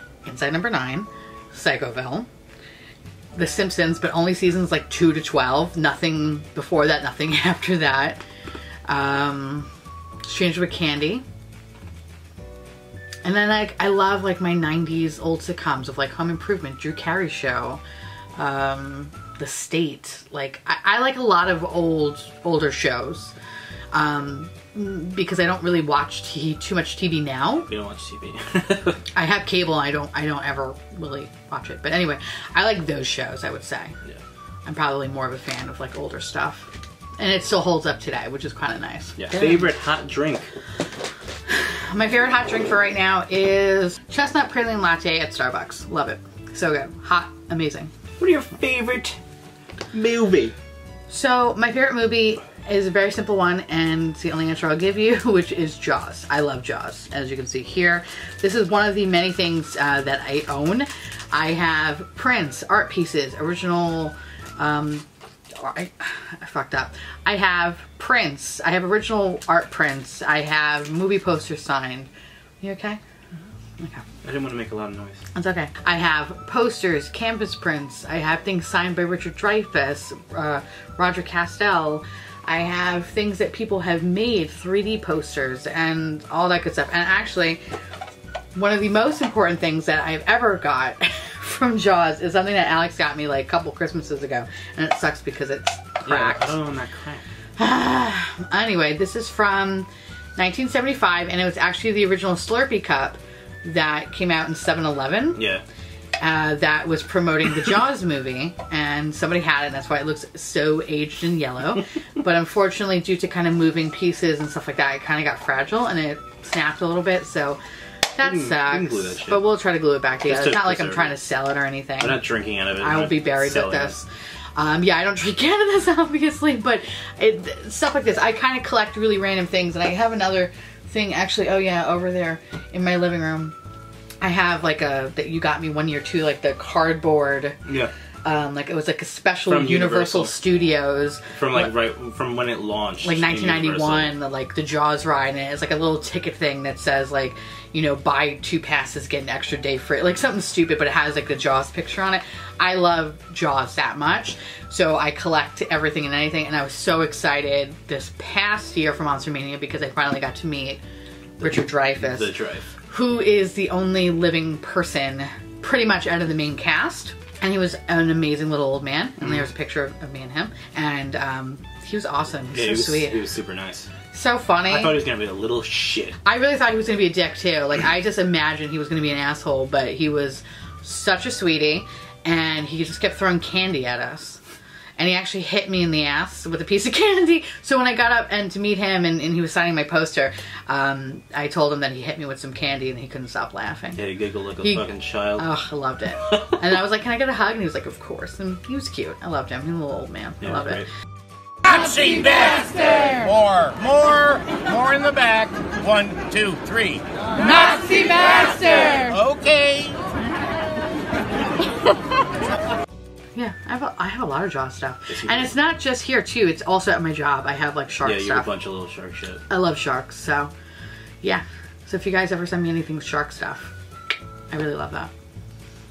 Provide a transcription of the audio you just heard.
Inside Number Nine, Psychoville, The Simpsons, but only seasons like 2 to 12. Nothing before that, nothing after that. Um, Stranger with Candy. And then like I love like my 90s old sitcoms of like Home Improvement, Drew Carey Show, um, The State. Like I, I like a lot of old older shows. Um, because I don't really watch t- too much TV now. We don't watch TV. I have cable. I don't. I don't ever really watch it. But anyway, I like those shows. I would say yeah. I'm probably more of a fan of like older stuff, and it still holds up today, which is kind of nice. Yeah. Favorite hot drink? My favorite hot drink for right now is chestnut praline latte at Starbucks. Love it. So good. Hot. Amazing. What are your favorite movie? So my favorite movie is a very simple one, and it's the only answer I'll give you, which is Jaws. I love Jaws, as you can see here. This is one of the many things uh, that I own. I have prints, art pieces, original. Um, I, I fucked up. I have prints. I have original art prints. I have movie posters signed. You okay? Okay. I didn't want to make a lot of noise. That's okay. I have posters, canvas prints. I have things signed by Richard Dreyfuss, uh, Roger Castell. I have things that people have made, 3D posters, and all that good stuff. And actually, one of the most important things that I've ever got from Jaws is something that Alex got me like a couple Christmases ago, and it sucks because it's cracked. Yeah, I don't that crack. anyway, this is from 1975, and it was actually the original Slurpee cup that came out in 7-Eleven. Yeah. Uh, that was promoting the Jaws movie, and somebody had it. And that's why it looks so aged and yellow. but unfortunately, due to kind of moving pieces and stuff like that, it kind of got fragile and it snapped a little bit. So that can- sucks. glue that shit. But we'll try to glue it back together. to It's not like I'm preserve trying it. to sell it or anything. I'm not drinking out of it. I I'm will not be buried with selling this. Um, yeah, I don't drink out of this, obviously, but it, stuff like this. I kind of collect really random things, and I have another thing actually. Oh yeah, over there in my living room, I have like a that you got me one year too, like the cardboard. Yeah. Um, like it was like a special Universal, Universal. Studios, From like right from when it launched. like 1991, the, like the Jaws ride, and it's like a little ticket thing that says like, you know, buy two passes, get an extra day free, like something stupid, but it has like the Jaws picture on it. I love Jaws that much, so I collect everything and anything, and I was so excited this past year for Monster Mania because I finally got to meet Richard Dreyfuss The drive. who is the only living person pretty much out of the main cast. And he was an amazing little old man. And there's a picture of, of me and him. And um, he was awesome. He was Yeah, so he was, sweet. he was super nice. so funny. I thought he was gonna be a little shit. I really thought he was to be a dick too. Like, I just imagined he was going to be an asshole, but he was such a sweetie. And he just kept throwing candy at us. And he actually hit me in the ass with a piece of candy. So when I got up and to meet him and, and he was signing my poster, um, I told him that he hit me with some candy and he couldn't stop laughing. Yeah, he giggled like a He- fucking child. Oh, I loved it. and I was like, "Can I get a hug?" And he was like, "Of course." And he was cute. I loved him. He was a little old man. I Yeah, love great. it. Nazi bastard! More, more, more in the back. One, two, three. Nazi bastard! Okay. Yeah, I have a, I have a lot of jaw stuff, Yes, you and do. it's not just here too. It's also at my job. I have like shark Yeah, you have a bunch of little shark shit. I love sharks, so yeah. So if you guys ever send me anything with shark stuff, I really love that.